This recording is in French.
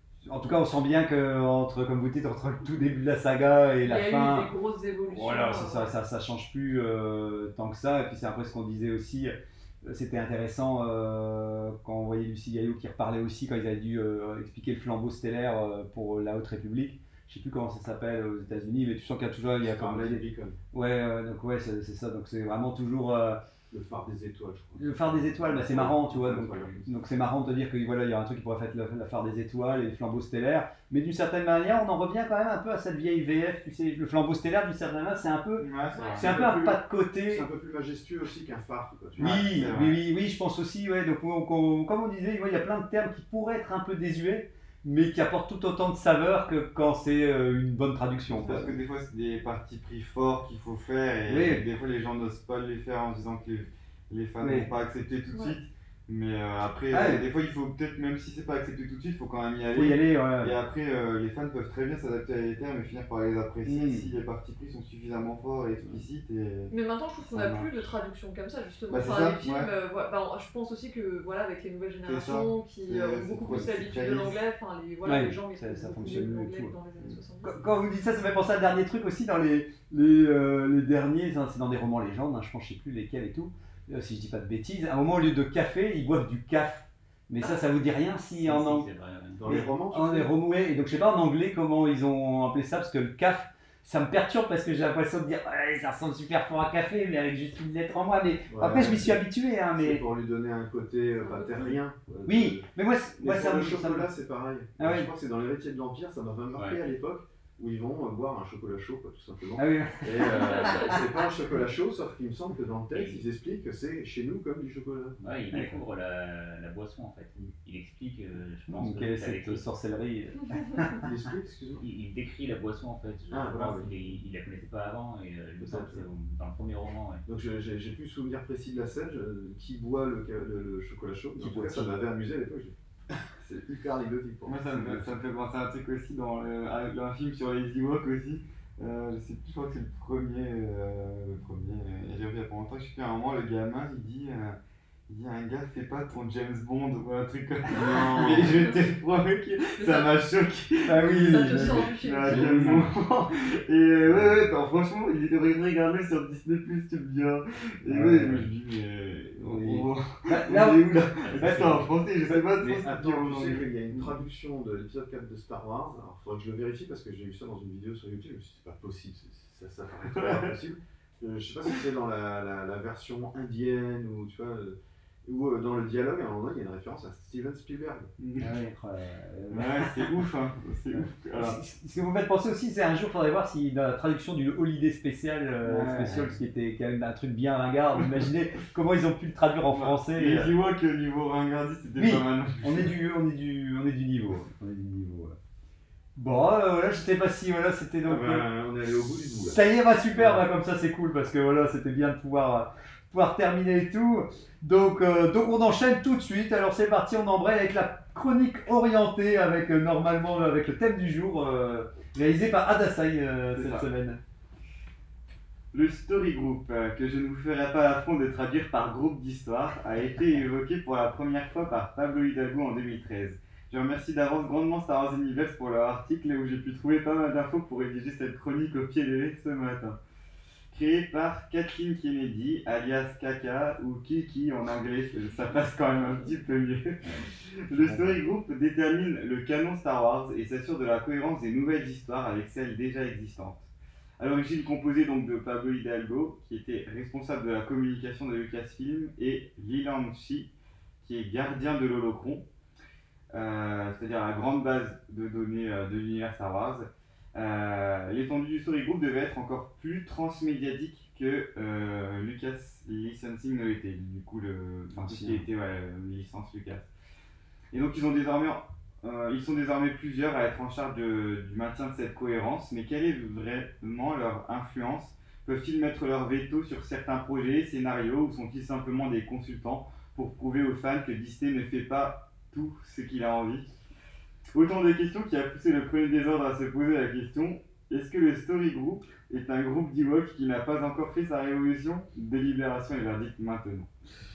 en tout cas, on sent bien que entre, comme vous dites, entre le tout début de la saga et Il y la a fin, eu des grosses évolutions. voilà, euh, c'est ça, ça, ça change plus euh, tant que ça. Et puis c'est après ce qu'on disait aussi. euh, C'était intéressant euh, quand on voyait Lucie Gaillot qui reparlait aussi quand ils avaient dû euh, expliquer le flambeau stellaire euh, pour la Haute République. Je sais plus comment ça s'appelle aux États-Unis, mais tu sens qu'il y a toujours, il y a C'est par comme Lady Beacon, ouais, euh, donc ouais, c'est c'est ça. Donc c'est vraiment toujours euh, le phare des étoiles, je crois. le phare des étoiles. Bah, c'est marrant, tu vois. Ouais, Donc, voilà. donc c'est marrant de te dire qu'il voilà, il y a un truc qui pourrait faire la, la phare des étoiles et le flambeau stellaire. Mais d'une certaine manière, on en revient quand même un peu à cette vieille VF. Tu sais, le flambeau stellaire, d'une certaine manière, c'est un peu, Ouais, c'est vrai. c'est un peu un pas de côté. C'est un peu plus majestueux aussi qu'un phare. quoi, tu Oui, vois. oui, c'est vrai. oui, oui, je pense aussi. Ouais, donc, on- qu'on- comme on disait, ouais, il y a plein de termes qui pourraient être un peu désuets, mais qui apportent tout autant de saveur que quand c'est euh, une bonne traduction. quoi. Parce que des fois, c'est des parties pris forts qu'il faut faire et Oui. des fois, les gens n'osent pas les faire en disant que les, les fans Oui. n'ont pas accepté tout de Ouais. suite. Mais euh, après, Ah, euh, ouais. des fois, il faut peut-être, même si c'est pas accepté tout de suite, il faut quand même y aller. faut y aller. ouais. Et après, euh, les fans peuvent très bien s'adapter à les termes et finir par les apprécier Mm. si les parties pris sont suffisamment forts et explicites. Et... Mais maintenant, je trouve qu'on Ça n'a marche. plus de traduction comme ça, justement. Bah, c'est Enfin, ça, les films, ouais. euh, voilà, bah, je pense aussi que, voilà, avec les nouvelles générations qui C'est- euh, ont c'est beaucoup quoi, plus c'est l'habitude de réaliste. l'anglais, enfin, les, voilà, Ouais, les gens ça- maîtrisent ça beaucoup fonctionne mieux mieux et l'anglais tout. hein. que dans les années 70. Quand- Quand vous dites ça, ça fait penser à un dernier truc aussi dans les, les, euh, les derniers, hein, c'est dans des romans légendes, hein, je pense, je sais plus lesquels et tout, euh, si je dis pas de bêtises. À un moment, au lieu de café, ils boivent du caf. Mais ça, ça vous dit rien si Ah, en anglais. c'est vrai, ouais. Dans les Mais- romans, tu On est sais, romoué, et donc je sais pas en anglais comment ils ont appelé ça, parce que le caf, ça me perturbe parce que j'ai l'impression de dire ouais, ça ressemble super fort à café, mais avec juste une lettre en moi. Mais Ouais. après, je m'y suis habitué, hein, c'est mais pour lui donner un côté euh, pas terrien. euh, oui, mais moi, c'est- Mais moi pour ça me le ça me- chocolat, c'est pareil. Ah ouais. Je crois que c'est dans l'héritier de l'Empire, ça m'a marqué Ouais. à l'époque, où ils vont euh, boire un chocolat chaud, quoi, tout simplement. Ah oui, Et euh, c'est pas un chocolat chaud, sauf qu'il me semble que dans le texte, ils expliquent que c'est chez nous comme du chocolat. Ouais, il Ouais. découvre la, la boisson en fait. Il explique, euh, je pense, donc que euh, c'est avec cette sorcellerie. euh, Ils expliquent, excuse-moi. Il, il décrit la boisson en fait. Je Ah, pense voilà, oui. qu'il est- il la connaissait pas avant et euh, il me semble que Peut-être. c'est dans le premier roman. Ouais. Donc je- j'ai j'ai plus le souvenir précis de la scène, je- qui boit le, ca- le- le chocolat chaud. mais Qui en tout boit cas, ça qui m'avait amusé à l'époque. je- C'est hyper anecdotique pour Moi, ça me, ça me fait penser à un truc aussi dans le- avec un film sur les Ewoks aussi. Euh, je sais plus, je crois que c'est le premier. euh, le premier. euh, J'ai vu il y a pas longtemps, je sais plus, à un moment, le gamin, il dit. euh, il dit à un gars, fais pas ton James Bond ou un truc comme ça. Non. Mais je te promets que Mais ça ça, m'a choqué. Ah oui, ça te sort du film. à quel moment. Et euh, ouais, ouais, non, franchement, il devrait regarder sur Disney, tu me diras. Et ouais, Ouais. je me dis, mais. On, Oui. on- Bah, on là, est où là Ah, Ouais, c'est en c'est- français, je sais pas trop ce Mais qu'ils attends, disent tu sais aujourd'hui. qu'il y a une traduction de l'épisode 4 de Star Wars. Alors, faudrait que je le vérifie parce que j'ai vu ça dans une vidéo sur YouTube. Je me suis dit, C'est pas possible, c'est- c'est- ça, ça paraît pas possible. Euh, je sais pas si c'est dans la, la- la version indienne ou tu vois. euh, où euh, dans le dialogue, à un moment, il y a une référence à Steven Spielberg. Ouais. Ouais, c'est ouf, hein. C'est ouf. Alors, Ce ce que vous me faites penser aussi, c'est un jour, il faudrait voir si dans la traduction du Holiday spécial, euh, Ouais. spécial, ce qui était quand même un truc bien ringard, vous imaginez comment ils ont pu le traduire en français. les euh. Ewoks euh, niveau ringardiste, c'était Oui. pas mal. On est du, on est du, on est du niveau. On est du niveau. ouais. Bon, euh, voilà, je sais pas si voilà, c'était Ah donc. euh, ben, on est allé au bout du bout là. Ça y est, bah super, bah, comme ça c'est cool parce que voilà, c'était bien de pouvoir, euh, pouvoir terminer et tout. Donc, euh, donc on enchaîne tout de suite. Alors c'est parti, on embraye avec la chronique orientée avec euh, normalement euh, avec le thème du jour euh, réalisé par Adasai euh, C'est cette ça. semaine. Le story group, euh, que je ne vous ferai pas l'affront de traduire par groupe d'histoire, a été évoqué pour la première fois par Pablo Hidalgo en 2013. Je remercie d'avance grandement Star Wars Universe pour leur article où j'ai pu trouver pas mal d'infos pour rédiger cette chronique au pied levé ce matin. Créé par Kathleen Kennedy, alias Kaka ou Kiki en anglais, ça passe quand même un petit peu mieux. Le story group détermine le canon Star Wars et s'assure de la cohérence des nouvelles histoires avec celles déjà existantes. À l'origine composé donc de Pablo Hidalgo, qui était responsable de la communication de Lucasfilm, et Lilan Shi, qui est gardien de l'Holocron, euh, c'est-à-dire la grande base de données euh, de l'univers Star Wars. Euh, L'étendue du story group devait être encore plus transmédiatique que euh, Lucas Licensing ne l'était, du coup, le, enfin, tout ce qui Ancien. était ouais, licence Lucas. Et donc, ils ont désormais euh, ils sont désormais plusieurs à être en charge de- du maintien de cette cohérence, mais quelle est vraiment leur influence Peuvent-ils mettre leur veto sur certains projets, scénarios, ou sont-ils simplement des consultants pour prouver aux fans que Disney ne fait pas tout ce qu'il a envie Autant de questions qui a poussé le premier désordre à se poser la question est-ce que le Story Group est un groupe d'Ewok qui n'a pas encore fait sa révolution Délibération et verdict maintenant.